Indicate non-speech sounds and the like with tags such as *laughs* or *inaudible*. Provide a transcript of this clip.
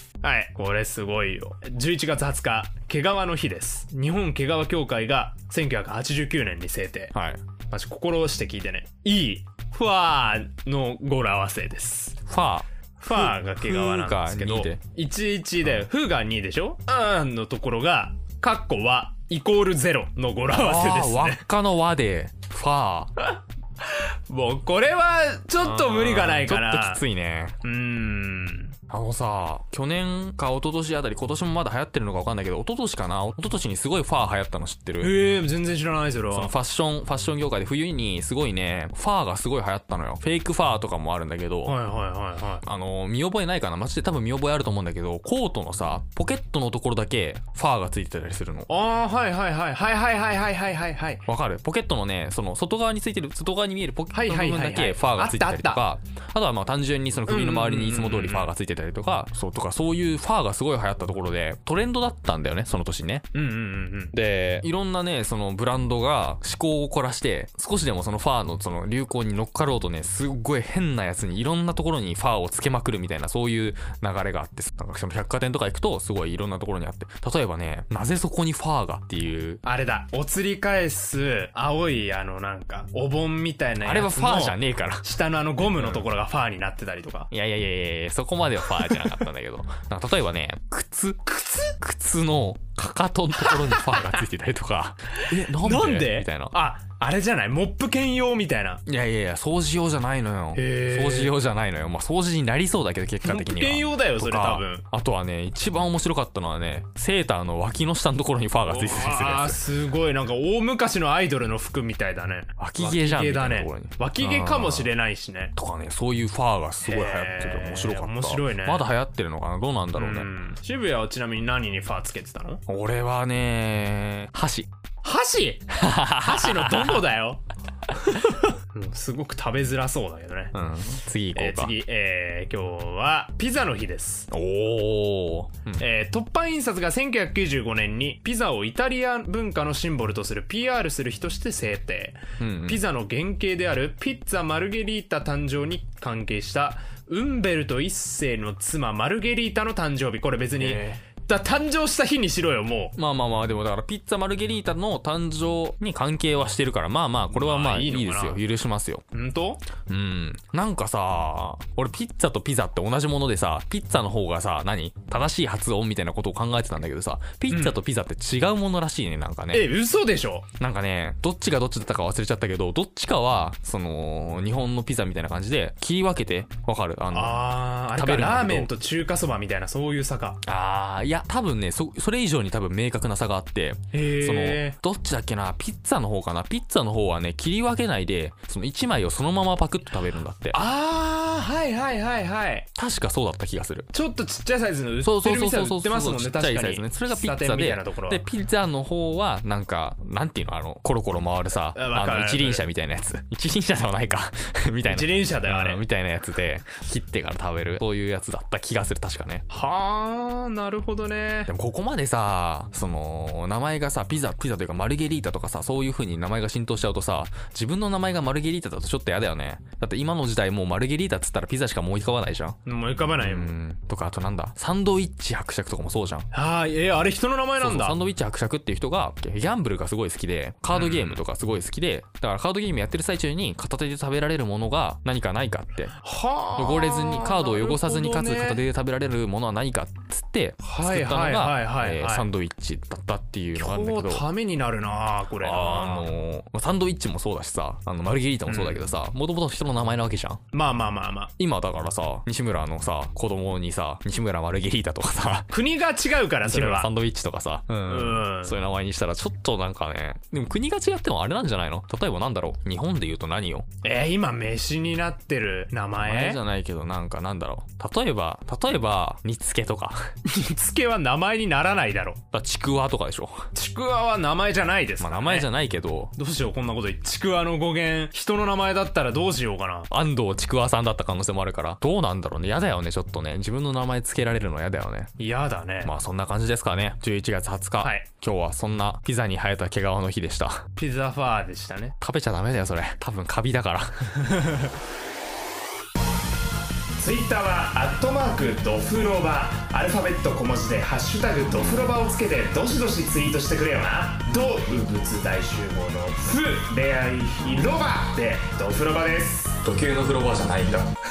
はい。これすごいよ。11月20日、毛皮の日です。日本毛皮協会が1989年に制定。はい。マジ心をして聞いてね。いい、ふわーの語呂合わせです。ファー。ファーが毛皮なんですけふどーが2で、 11で、フーが2でしょあーんのところが、カッコは、イコールゼロの語呂合わせです輪ねっ。かの輪で、ファー。もうこれは、ちょっと無理がないかな。ちょっときつい。いね。うーん。あのさ、去年か一昨年あたり、今年もまだ流行ってるのかわかんないけど、一昨年かな一昨年にすごいファー流行ったの知ってるええー、全然知らないそれそのは。ファッション、ファッション業界で冬にすごいね、ファーがすごい流行ったのよ。フェイクファーとかもあるんだけど、はいはいはいはい。あの、見覚えないかな街で多分見覚えあると思うんだけど、コートのさ、ポケットのところだけ、ファーがついてたりするの。ああー、はいはいはい。はいはいはいはいはいはいはい。わかるポケットのね、その外側についてる、外側に見えるポケットの部分はいはだいはいはけいファーがついてたりとあったか、あとはまあ単純にその首の周りにいつも通りファーがついてたりとかそうとかそういうファーがすごい流行ったところでトレンドだったんだよねその年ねうんうんうんでいろんなねそのブランドが思考を凝らして少しでもそのファーのその流行に乗っかろうとねすっごい変なやつにいろんなところにファーをつけまくるみたいなそういう流れがあってなんかその百貨店とか行くとすごいいろんなところにあって例えばねなぜそこにファーがっていうあれだお釣り返す青いあのなんかお盆みたいなやつのあれはファーじゃねえから下のあのゴムのところがファーになってたりとかいやいやいやいやいや、そこまではファーじゃなかったんだけど。 *laughs* なんか例えばね、靴、靴靴のかかとのところにファーがついてたりとか。 *laughs* え、なんでなんでみたいな。ああれじゃないモップ兼用みたいないやいやいや、掃除用じゃないのよ。へー掃除用じゃないのよ。まあ掃除になりそうだけど、結果モッ的プには。兼用だよそとれか多分あとはね、一番面白かったのはね、セーターの脇の下のところにファーがついてたりするあやーつ。すごいなんか大昔のアイドルの服みたいだね脇毛じゃんだみたいなねところに脇毛かもしれないしねとかね、そういうファーがすごい流行ってて面白かった。へー面白いねまだ流行ってるのかなどうなんだろうね。うん渋谷はちなみに何にファーつけてたの俺はね、箸。箸箸のどこだ *laughs* よもうすごく食べづらそうだけど *laughs* ね、うん。次行こえうーか。次、えー今日はピザの日ですおお、えー突版印刷が1995年にピザをイタリア文化のシンボルとする PR する日として制定、んうんピザの原型であるピッツァ・マルゲリータ誕生に関係したウンベルト一世の妻マルゲリータの誕生日これ別に、へだ誕生した日にしろよもうまあまあまあでもだからピッツァマルゲリータの誕生に関係はしてるからまあまあこれはままああいいいいのかなですよ許しますよ本当うんなんかさ俺ピッツァとピザって同じものでさピッツァの方がさ何正しい発音みたいなことを考えてたんだけどさピッツァとピザって違うものらしいねなんかね、え嘘でしょなんかねどっちがどっちだったか忘れちゃったけどどっちかはその日本のピザみたいな感じで切り分けてわかるあのあーあれ食べかるんだけどラーメンと中華そばみたいなそういう差かあーいや多分ねそそれ以上に多分明確な差があってそのへえどっちだっけなピッツァの方かなピッツァの方はね切り分けないでその1枚をそのままパクッと食べるんだってああはいはいはいはい確かそうだった気がするちょっとちっちゃいサイズの売っそうそてうるそう店そは売うそうってますもんちねっちゃ確いかサイにズねそれがピッツ喫茶店みたいなとこァろででピッツァの方はなんかなんていうのあのコロコロ回るさあわかあるの一輪車みたいなや *laughs* つ一輪車ではないか *laughs* みたいな一輪車だよあれうんみたいなやつで切ってから食べるそういうやつだった気がする確かねはあなるほどねでもここまでさ、その、名前がさ、ピザ、ピザというかマルゲリータとかさ、そういう風に名前が浸透しちゃうとさ、自分の名前がマルゲリータだとちょっと嫌だよね。だって今の時代もうマルゲリータっつったらピザしか思い浮かばないじゃん。もう浮かばないうもん、ん。とか、あとなんだ、サンドイッチ伯爵とかもそうじゃん。ああえーあれ人の名前なんだそうそうサンドイッチ伯爵っていう人がギャンブルがすごい好きでカードゲームとかすごい好きで、だからカードゲームやってる最中に片手で食べられるものが何かないかってはあ汚れずにカードを汚さずにかつなるほ片ど手ねで食べられるものは何かっつっては作いったのはいはいがはいえはーいサンドイッチだったっていうのがあるんだ今け日ど。ためになるなこれあのまあサンドイッチもそうだしさあのマルゲリータもそうだけどさもともと人の名前なわけじゃんまあまあまあまあ今だからさ西村のさ子供にさ西村マルゲリータとかさ国が違うからそ西れ *laughs* 村サはンドイッチとかさ、うんそういう名前にしたらちょっとなんかねでも国が違ってもあれなんじゃないの例えばなんだろう日本で言うと何よえー、今飯になってる名名前前じゃないけどなんかなんだろう例えば例えば煮付けとか *laughs* 煮付けは名前にならないだろだちくわとかでしょちくわは名前じゃないですまかあらね、名前じゃないけどどうしようこんなこと言ってちくわの語源人の名前だったらどうしようかな安藤ちくわさんだった可能性もあるからどうなんだろうねやだよねちょっとね自分の名前つけられるのやだよね嫌だね、まあそんな感じですかね11月20日、はい今日はそんなピザに生えた毛皮の日でしたピザファーでしたね食べちゃダメだよそれ多分カビだからツイッターはアットマークドフロバアルファベット小文字で「ハッシュタグドフロバ」をつけてどしどしツイートしてくれよな動物大集合の「フ」恋愛広場でドフロバです時計の風呂場じゃないんだ